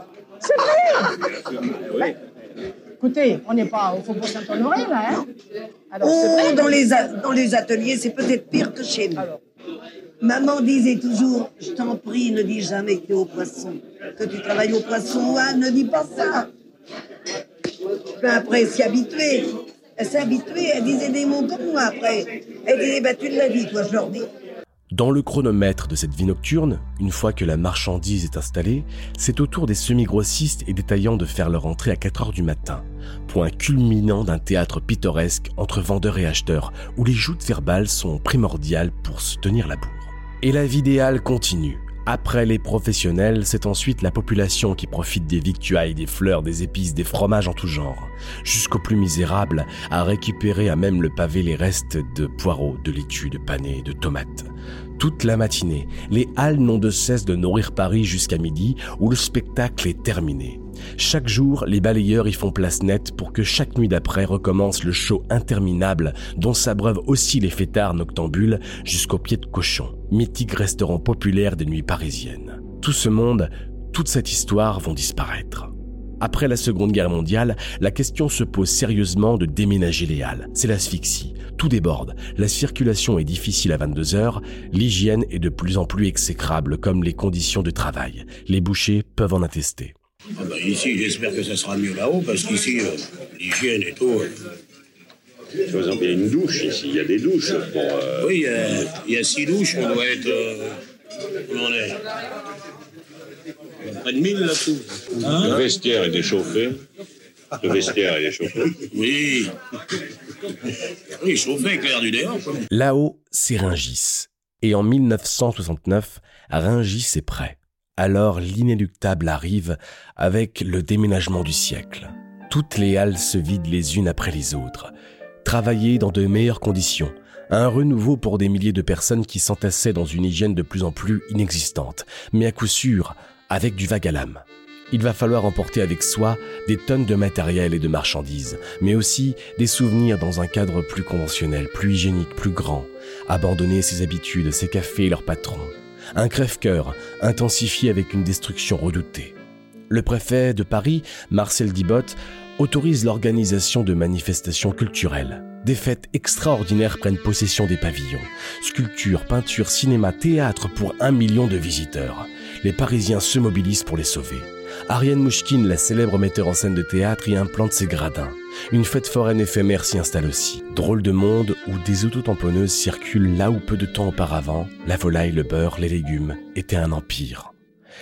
C'est vrai Écoutez, on n'est pas au Faubourg Saint-Honoré là, hein Alors Oh, vrai. dans les, dans les ateliers, c'est peut-être pire que chez nous. Maman disait toujours, je t'en prie, ne dis jamais que tu es au poisson. Que tu travailles au poisson, ah, ne dis pas ça. Puis après, elle s'y habituée. Elle s'est habituée, elle disait des mots comme moi après. Elle disait, bah, tu l'as dit, toi, je leur dis. Dans le chronomètre de cette vie nocturne, une fois que la marchandise est installée, c'est au tour des semi-grossistes et détaillants de faire leur entrée à 4 heures du matin, point culminant d'un théâtre pittoresque entre vendeurs et acheteurs, où les joutes verbales sont primordiales pour se tenir la bourre. Et la vie idéale continue. Après les professionnels, c'est ensuite la population qui profite des victuailles, des fleurs, des épices, des fromages en tout genre, jusqu'au plus misérable à récupérer à même le pavé les restes de poireaux, de laitue, de panais, de tomates. Toute la matinée, les halles n'ont de cesse de nourrir Paris jusqu'à midi où le spectacle est terminé. Chaque jour, les balayeurs y font place nette pour que chaque nuit d'après recommence le show interminable dont s'abreuvent aussi les fêtards noctambules jusqu'au pied de cochon, mythique restaurant populaire des nuits parisiennes. Tout ce monde, toute cette histoire vont disparaître. Après la Seconde Guerre mondiale, la question se pose sérieusement de déménager les halles. C'est l'asphyxie. Tout déborde. La circulation est difficile à 22 heures. L'hygiène est de plus en plus exécrable, comme les conditions de travail. Les bouchers peuvent en attester. Ah bah ici, j'espère que ça sera mieux là-haut, parce qu'ici, euh, l'hygiène et tout. euh, Par exemple, il y a une douche ici, il y a des douches pour. euh, Oui, euh, il y a six douches, on doit être. euh, comment on est? Près de 1000 là-dessous. le vestiaire est déchauffé. Le vestiaire est déchauffé. Oui. Oui, chauffé avec l'air du dehors. Là-haut, c'est Ringis. Et en 1969, Ringis est prêt. Alors l'inéluctable arrive avec le déménagement du siècle. Toutes les halles se vident les unes après les autres. Travailler dans de meilleures conditions. Un renouveau pour des milliers de personnes qui s'entassaient dans une hygiène de plus en plus inexistante, mais à coup sûr avec du vague à l'âme. Il va falloir emporter avec soi des tonnes de matériel et de marchandises, mais aussi des souvenirs dans un cadre plus conventionnel, plus hygiénique, plus grand. Abandonner ses habitudes, ses cafés et leurs patrons. Un crève-cœur intensifié avec une destruction redoutée. Le préfet de Paris, Marcel Dibot, autorise l'organisation de manifestations culturelles. Des fêtes extraordinaires prennent possession des pavillons. Sculptures, peintures, cinéma, théâtre pour un million de visiteurs. Les Parisiens se mobilisent pour les sauver. Ariane Mouchkine, la célèbre metteur en scène de théâtre, y implante ses gradins. Une fête foraine éphémère s'y installe aussi. Drôle de monde où des autotamponneuses circulent là où peu de temps auparavant, la volaille, le beurre, les légumes étaient un empire.